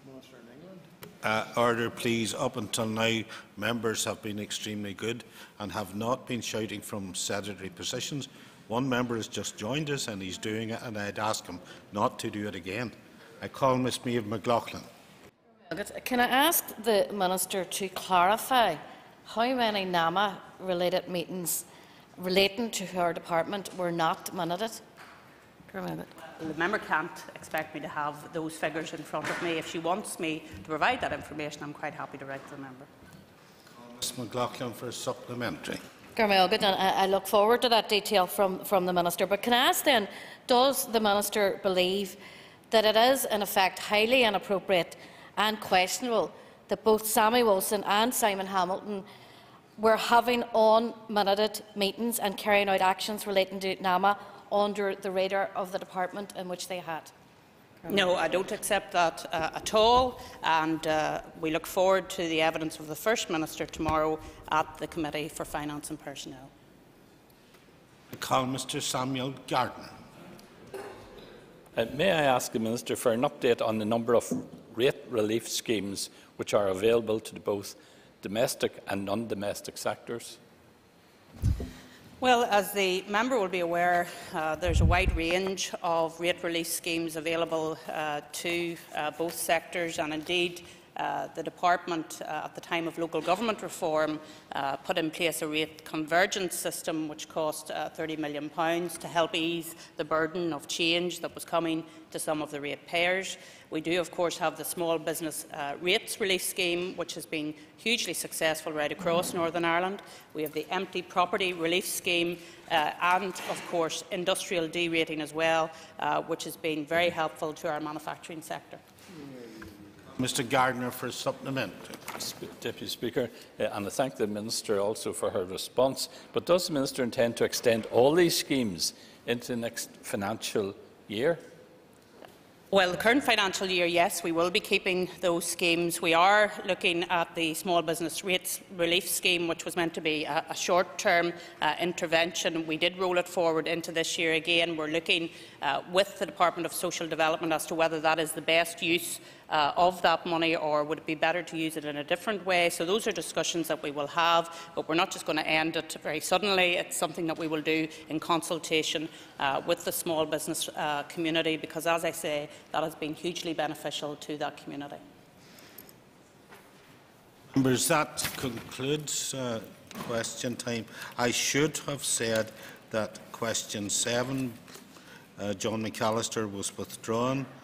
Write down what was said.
Uh, order, please. Up until now, members have been extremely good and have not been shouting from sedentary positions. One member has just joined us and he's doing it, and I'd ask him not to do it again. I call Ms Maeve McLaughlin. Can I ask the Minister to clarify how many NAMA-related meetings relating to her department were not minuted? The member can't expect me to have those figures in front of me. If she wants me to provide that information, I'm quite happy to write to the member. Ms McLaughlin for a supplementary. I look forward to that detail from, from the Minister. But can I ask then, does the Minister believe that it is in effect highly inappropriate and questionable that both Sammy Wilson and Simon Hamilton were having unminuted meetings and carrying out actions relating to NAMA under the radar of the department in which they had? No, I don't accept that uh, at all, and uh, we look forward to the evidence of the First Minister tomorrow at the Committee for Finance and Personnel. I call Mr Samuel Gardiner. Uh, may I ask the Minister for an update on the number of rate relief schemes which are available to both domestic and non-domestic sectors? Well, as the member will be aware, uh, there's a wide range of rate relief schemes available uh, to uh, both sectors and indeed uh, the Department, uh, at the time of local government reform, uh, put in place a rate convergence system which cost uh, £30 million to help ease the burden of change that was coming to some of the ratepayers. We do, of course, have the Small Business uh, Rates Relief Scheme, which has been hugely successful right across Northern Ireland. We have the Empty Property Relief Scheme and, of course, industrial derating as well, which has been very helpful to our manufacturing sector. Mr Gardiner for supplement. Deputy Speaker, uh, and I thank the Minister also for her response. But does the Minister intend to extend all these schemes into the next financial year? Well, the current financial year, yes, we will be keeping those schemes. We are looking at the Small Business Rates Relief Scheme, which was meant to be a, a short-term uh, intervention. We did roll it forward into this year again. We're looking uh, with the Department of Social Development as to whether that is the best use uh, of that money or would it be better to use it in a different way? So those are discussions that we will have, but we're not just going to end it very suddenly. It's something that we will do in consultation uh, with the small business uh, community because, as I say, that has been hugely beneficial to that community. Members, that concludes uh, question time. I should have said that question seven, uh, John McCallister, was withdrawn.